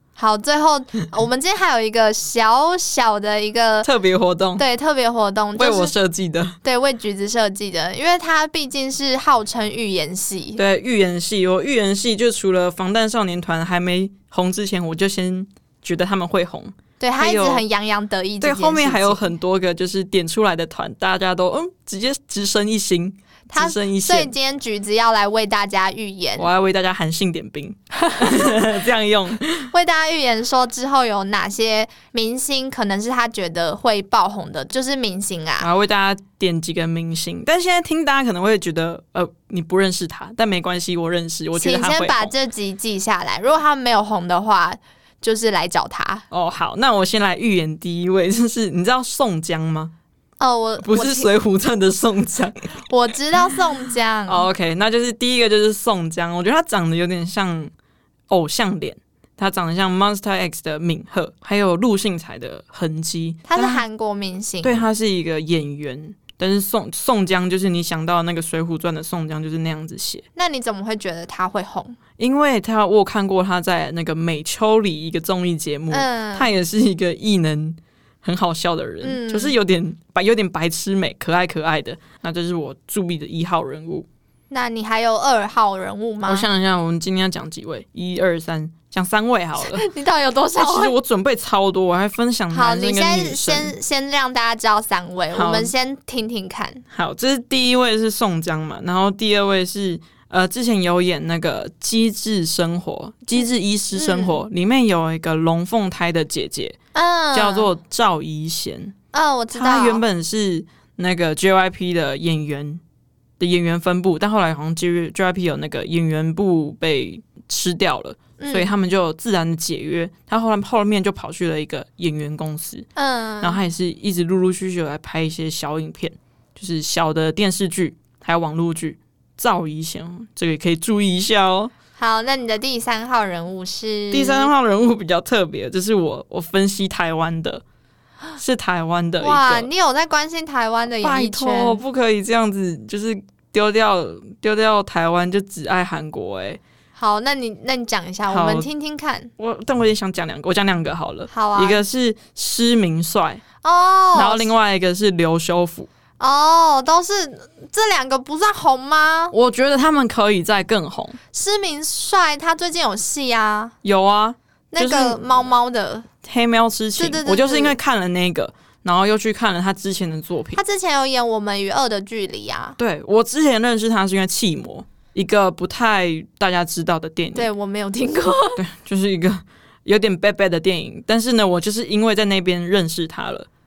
好，最后 我们今天还有一个小小的一个特别活动呃对特别活动，为就是我设计的，对，为橘子设计的，因为它毕竟是号称预言系，对预言系，我预言系就除了防弹少年团还没红之前，我就先觉得他们会红。对，它还一直有很洋洋得意这对，件事情。后面还有很多个就是点出来的团，大家都嗯直接直升一星，他直升一所以线今。天橘子要来为大家预言，我要为大家韩信点 兵，这样用为大家预言说之后有哪些明星可能是他觉得会爆红的，就是明星啊。然后为大家点几个明星。但现在听大家可能会觉得，呃，你不认识他，但没关系，我认识，我觉请得他先会把红。这集记下来，如果他没有红的话，就是来找他。哦，好，那我先来预言第一位，就是你知道宋江吗？哦，我不是《水浒传》的宋江。 我我知道宋江， 哦 OK，那就是第一个就是宋江，我觉得他长得有点像偶像脸，他长得像 Monster X 的敏赫，还有陆信才的痕迹。他是但韩国明星，对，他是一个演员，但是宋宋江就是你想到那个《水浒传》的宋江就是那样子写，那你怎么会觉得他会红？因为他我有看过他在那个美秋里一个综艺节目，嗯，他也是一个异能很好笑的人，嗯就是有点白有点白痴美，可爱可爱的。那这是我注意的一号人物。那你还有二号人物吗我？想一下，我们今天要讲几位？一二三，讲三位好 了。你到底有多少哎其实位？我准备超多，我还分享好，男你生跟女先生。先先让大家知道三位，好我们先听听看。好，这是第一位是宋江嘛，然后第二位是呃，之前有演那个《机智生活》《机智医师生活》里面有一个龙凤胎的姐姐，嗯，叫做赵怡贤，嗯，我知道她，原本是那个 JYP 的演员的演员分部，但后来好像 J JYP 有那个演员部被吃掉了，嗯所以他们就自然的解约。她后来后面就跑去了一个演员公司，嗯，然后他也是一直陆陆续续有来拍一些小影片，就是小的电视剧，还有网络剧。赵怡贤，这个也可以注意一下哦。好，那你的第三号人物是第三号人物比较特别，这是我我分析台湾的，是台湾的一哇，个。你有在关心台湾的演拜艺托，圈？不可以这样子，就是丢掉丢掉台湾，就只爱韩国哎、好，那你那你讲一下，好我们听听看。我但我也想讲两个，我讲两个好了。好啊，一个是施明帅，哦，然后另外一个是刘修福。哦，都是这两个不算红吗？我觉得他们可以再更红。施明帅他最近有戏啊，有啊，那就是个猫猫的，黑喵之情，对对对我就是因为看了那个，然后又去看了他之前的作品他。之前有演《我们与恶的距离》啊，对我之前认识他是因为《弃魔》，一个不太大家知道的电影，对我没有听过。就是一个有点 bad bad 的电影。但是呢，我就是因为在那边认识他了，